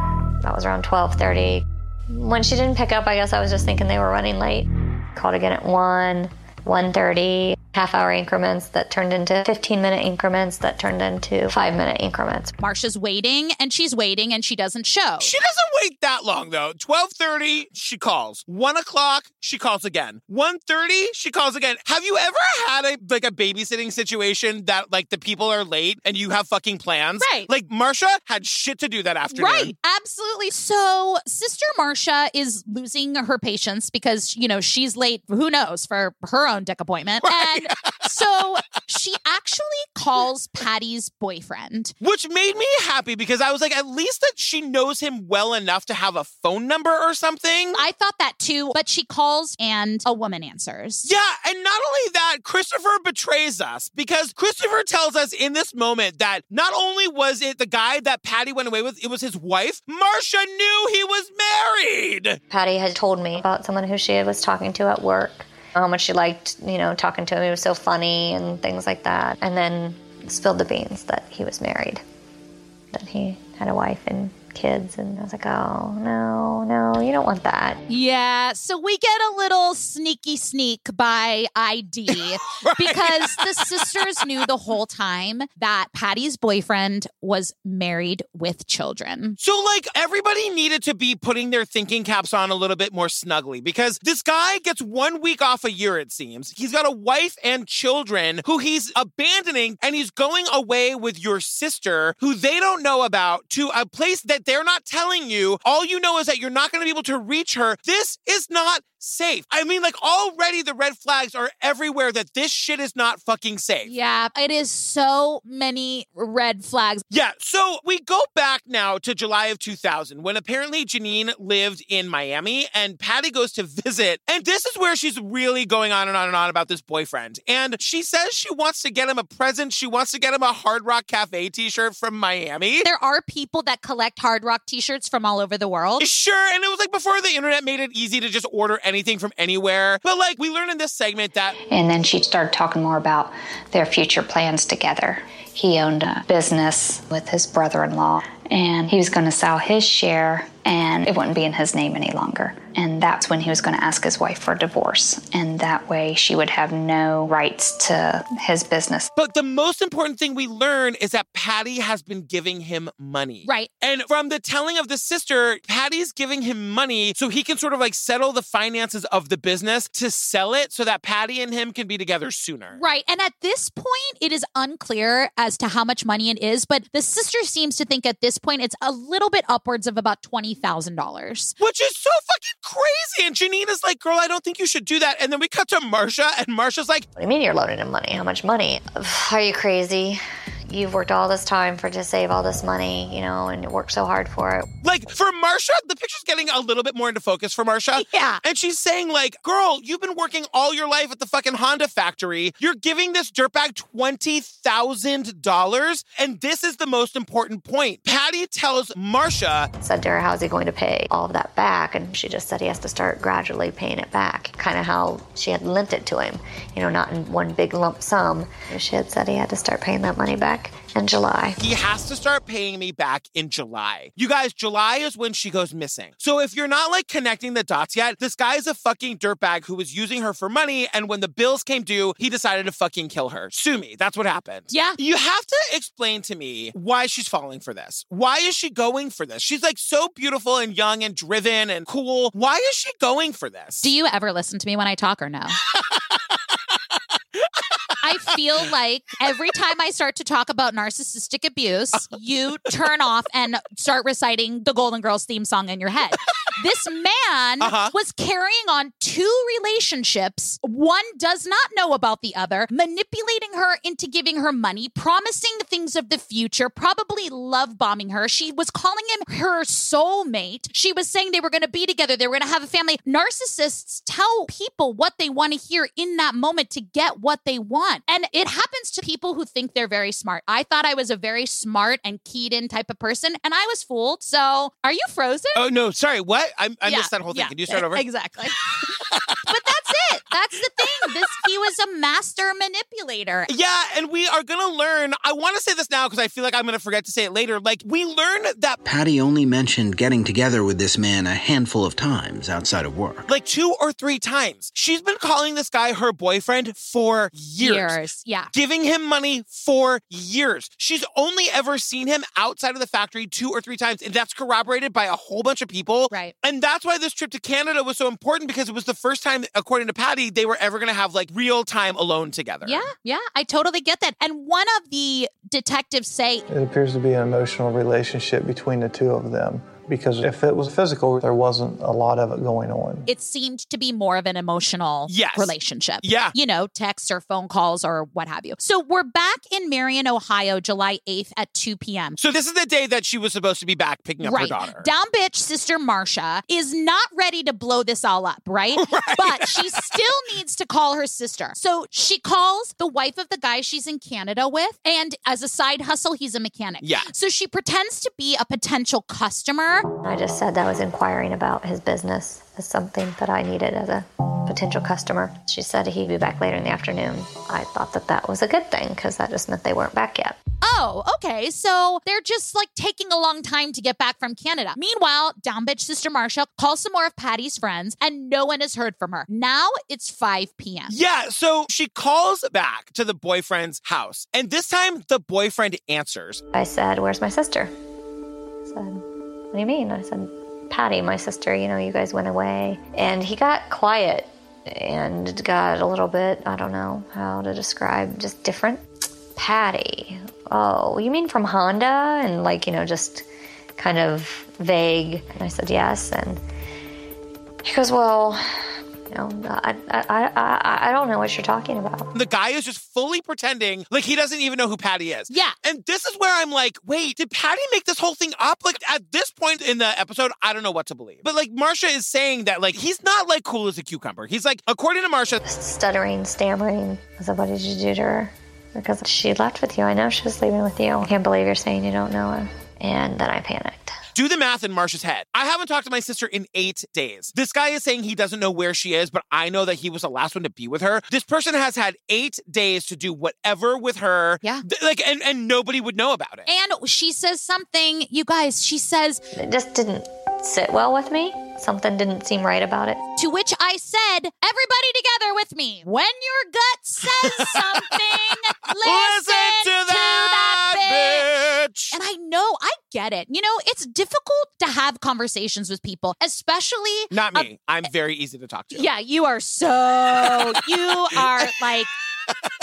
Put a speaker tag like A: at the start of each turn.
A: That was around 12:30. When she didn't pick up, I guess I was just thinking they were running late. Called again at 1, 1:30, half hour increments that turned into 15 minute increments that turned into 5 minute increments.
B: Marcia's waiting and she's waiting and she doesn't show.
C: She doesn't wait that long though. Twelve thirty, she calls. One o'clock, she calls again. One thirty, she calls again. Have you ever had a like a babysitting situation that like the people are late and you have fucking plans?
B: Right.
C: Like Marsha had shit to do that afternoon.
B: Right, absolutely. So, Sister Marcia is losing her patience because, you know, she's late, who knows, for her own dick appointment. And so she actually calls Patti's boyfriend.
C: Which made me happy because I was like, at least that she knows him well enough to have a phone number or something.
B: I thought that too, but she calls and a woman answers.
C: Yeah, and not only that, Christopher betrays us because Christopher tells us in this moment that not only was it the guy that Patti went away with, it was his wife. Marcia knew he was married.
A: Patti had told me about someone who she was talking to at work, Um, how much she liked, you know, talking to him. He was so funny and things like that. And then spilled the beans that he was married, that he had a wife and kids. And I was like, oh, no, no, don't want that.
B: Yeah, so we get a little sneaky sneak by ID because the sisters knew the whole time that Patti's boyfriend was married with children.
C: So, like, everybody needed to be putting their thinking caps on a little bit more snugly because this guy gets one week off a year, it seems. He's got a wife and children who he's abandoning, and he's going away with your sister, who they don't know about, to a place that they're not telling you. All you know is that you're not going to be able to reach her. This is not safe. I mean, like, already the red flags are everywhere that this shit is not fucking safe.
B: Yeah, it is so many red flags.
C: Yeah, so we go back now to July of 2000 when apparently Janine lived in Miami and Patti goes to visit. And this is where she's really going on and on and on about this boyfriend. And she says she wants to get him a present. She wants to get him a Hard Rock Cafe t shirt from Miami.
B: There are people that collect Hard Rock t shirts from all over the world.
C: Sure, and it was like before the internet made it easy to just order anything from anywhere. But like we learned in this segment that
D: And then she started talking more about their future plans together. He owned a business with his brother in law, and he was going to sell his share, and it wouldn't be in his name any longer. And that's when he was going to ask his wife for a divorce. And that way she would have no rights to his business.
C: But the most important thing we learn is that Patti has been giving him money.
B: Right.
C: And from the telling of the sister, Patti's giving him money so he can sort of like settle the finances of the business to sell it so that Patti and him can be together sooner.
B: Right. And at this point, it is unclear as to how much money it is, but the sister seems to think at this point it's a little bit upwards of about $20,000.
C: Which is so fucking crazy. And Janina's like, girl, I don't think you should do that. And then we cut to Marsha, and Marsha's like,
A: What do you mean you're loaning him money? How much money? Are you crazy? You've worked all this time for to save all this money, you know, and worked so hard for it.
C: like for Marsha, the picture's getting a little bit more into focus for Marsha.
B: Yeah.
C: And she's saying, like, girl, you've been working all your life at the fucking Honda factory. You're giving this dirtbag $20,000. And this is the most important point. Patti tells Marsha,
A: Said to her, How's he going to pay all of that back? And she just said he has to start gradually paying it back. Kind of how she had lent it to him, you know, not in one big lump sum. She had said he had to start paying that money back in July.
C: he has to start paying me back in July. You guys, July is when she goes missing. So if you're not like connecting the dots yet, this guy is a fucking dirtbag who was using her for money. And when the bills came due, he decided to fucking kill her. Sue me. That's what happened.
B: Yeah.
C: You have to explain to me why she's falling for this. Why is she going for this? She's like so beautiful and young and driven and cool. Why is she going for this?
B: Do you ever listen to me when I talk or no? I feel like every time I start to talk about narcissistic abuse, you turn off and start reciting the Golden Girls theme song in your head. This man
C: Uh-huh.
B: was carrying on two relationships. One does not know about the other, manipulating her into giving her money, promising things of the future, probably love bombing her. She was calling him her soulmate. She was saying they were going to be together, they were going to have a family. Narcissists tell people what they want to hear in that moment to get what they want. And it happens to people who think they're very smart. I thought I was a very smart and keyed in type of person, and I was fooled. So, are you frozen?
C: Oh, no. Sorry. What? I, I
B: Yeah,
C: missed that whole thing.
B: yeah,
C: Can you start over?
B: Exactly. But that's. That's the thing. This he was a master manipulator.
C: Yeah, and we are gonna learn. I want to say this now because I feel like I'm gonna forget to say it later. Like we learn that
E: Patti only mentioned getting together with this man a handful of times outside of work.
C: like two or three times she's been calling this guy her boyfriend for years.
B: Yeah.
C: Giving him money for years. She's only ever seen him outside of the factory two or three times, and that's corroborated by a whole bunch of people.
B: Right.
C: And that's why this trip to Canada was so important because it was the first time, according to Patti, they were ever going to have like real time alone together.
B: Yeah, yeah, I totally get that. And one of the detectives say,
F: It appears to be an emotional relationship between the two of them because if it was physical, there wasn't a lot of it going on.
B: it seemed to be more of an emotional
C: Yes.
B: relationship.
C: Yeah.
B: You know, texts or phone calls or what have you. So we're back in Marion, Ohio, July 8th at 2 p.m.
C: So this is the day that she was supposed to be back picking up her
B: Right.
C: daughter.
B: Down bitch sister Marsha is not ready to blow this all up, right? But she still needs to call her sister. So she calls the wife of the guy she's in Canada with. And as a side hustle, he's a mechanic.
C: Yeah.
B: So she pretends to be a potential customer.
A: I just said that I was inquiring about his business as something that I needed as a potential customer. She said he'd be back later in the afternoon. I thought that that was a good thing because that just meant they weren't back yet.
B: Oh, okay. So they're just like taking a long time to get back from Canada. Meanwhile, down bitch sister Marcia calls some more of Patti's friends and no one has heard from her. Now it's 5 p.m.
C: Yeah, so she calls back to the boyfriend's house, and this time the boyfriend answers.
A: I said, Where's my sister? I said, What do you mean? I said, Patti, my sister, you know, you guys went away. And he got quiet and got a little bit, I don't know how to describe, just different. Patti. Oh, you mean from Honda? And like, you know, just kind of vague. And I said, Yes. And he goes, Well, you know, uh, I, I, I, I don't know what you're talking about.
C: The guy is just fully pretending like he doesn't even know who Patti is.
B: Yeah.
C: And this is where I'm like, wait, did Patti make this whole thing up? Like at this point in the episode, I don't know what to believe. But like Marcia is saying that like he's not like cool as a cucumber. He's like, according to Marcia,
A: Stuttering, stammering. I said, What did you do to her? Because she left with you. I know she was leaving with you. I can't believe you're saying you don't know her. And then I panicked.
C: Do the math in Marcia's head. I haven't talked to my sister in eight days. This guy is saying he doesn't know where she is, but I know that he was the last one to be with her. This person has had eight days to do whatever with her.
B: Yeah.
C: Th- Like, and, and nobody would know about it.
B: And she says something, you guys, she says,
A: It just didn't sit well with me. Something didn't seem right about it.
B: to which I said, everybody together with me. When your gut says something, listen,
C: to that,
B: bitch.
C: bitch.
B: And I know, I get it. You know, it's difficult to have conversations with people, especially.
C: Not me. I'm very easy to talk to.
B: yeah, you are so, you are like.